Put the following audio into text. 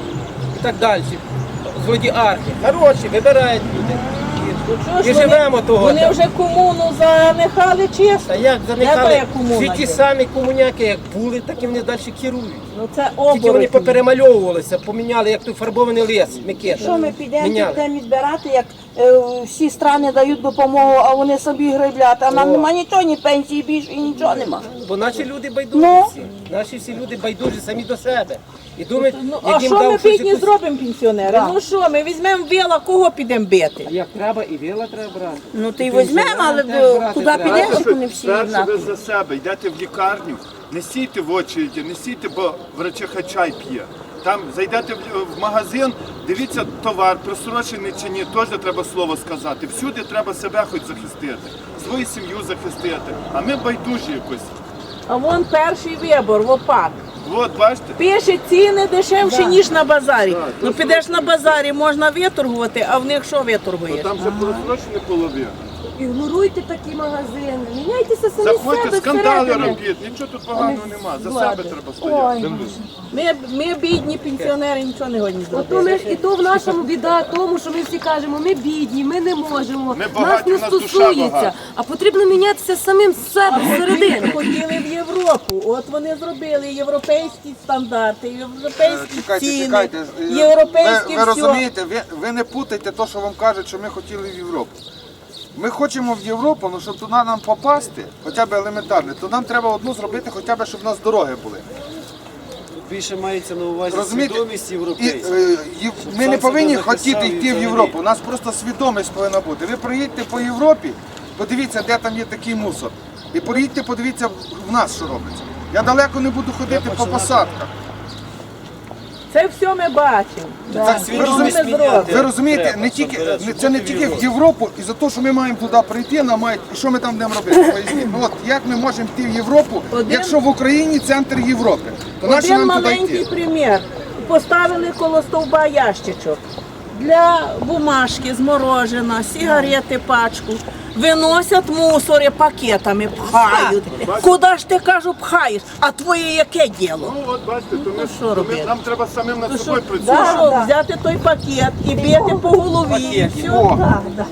і так далі, злодіархи, хороші, вибирають люди. Ну, І, чого вони- живемо того. Вони вже комуну занехали Та А як заникали? комуна Всі ті є? самі комуняки, як були, так і вони далі керують. Ну це Тільки вони поперемальовувалися, поміняли, як той фарбований лис, Микита. Що ми підемо Міняли. відбирати, як всі страни дають допомогу, а вони собі греблять, а нам нема нічого, ні пенсії більше, і нічого нема. Бо наші люди байдужі Ну. всі. Наші всі люди байдужі самі до себе. І думають, Ну, як а їм що дав ми щось бідні якусь- зробимо пенсіонери? Да. Ну що, ми візьмемо вила, кого підемо бити? А як треба, і вила треба брати. Ну ти І й візьмемо, але брати куди підеш, як вони всі перше ви за себе йдете в лікарню, не стійте в очереді, не стійте, бо врачиха чай п'є. Там зайдете в, магазин, дивіться товар, просрочений чи ні, теж треба слово сказати. Всюди треба себе хоч захистити, свою сім'ю захистити. А ми байдужі якось. А вон перший вибор, в ОПАК. От бачите, Пише ціни дешевші, ніж на базарі. Да, ну підеш на базарі, можна виторгувати, а в них що виторгуєш? там вже просрочені половина. Ігноруйте такі магазини, міняйтеся самі Заходьте, себе скандали всередині. робіть, нічого тут поганого нема. За влади. себе треба стояти. Ой, Ми, ми бідні пенсіонери, нічого не годні Ото зробити. ми ж і то в нашому біда, тому що ми всі кажемо, ми бідні, ми не можемо, Ми нас багаті, не у нас душа стосується. багата. А потрібно мінятися самим з себе всередини. Хотіли в Європу. От вони зробили європейські стандарти, європейські Чекайте, ціни, чекайте. європейські ви, ви все. розумієте, ви, ви не путайте те, що вам кажуть, що ми хотіли в Європу. Ми хочемо в Європу, але щоб туди нам попасти, хоча б елементарно, то нам треба одну зробити, хоча б, щоб у нас дороги були. Більше мається на увазі Розумієте? свідомість І, європейська. е, ї- ми не повинні себе хотіти і йти в взагалі. Європу. У нас просто свідомість повинна бути. Ви проїдьте по Європі, подивіться, де там є такий мусор. І поїдьте, подивіться в нас, що робиться. Я далеко не буду ходити по посадках. Це все ми бачимо. Так, ми розумієте, зробимо? ви розумієте, не тільки не- це не тільки в Європу, і за те, що ми маємо туди прийти, нам мають і що ми там будемо робити? Поясніть. Ну от як ми можемо йти в Європу, Один- якщо в Україні центр Європи, то наші Один нам туди маленький йти? примір. Поставили коло стовба ящичок для бумажки з морожена, сигарети, пачку. Виносять мусори пакетами, пхають. Куди ж ти кажу, пхаєш? А твоє яке діло? Ну от бачите, то ми, що то ми, робити? нам треба самим над Ну, що, собою працювати. да, взяти той пакет і бити по голові. і все. О,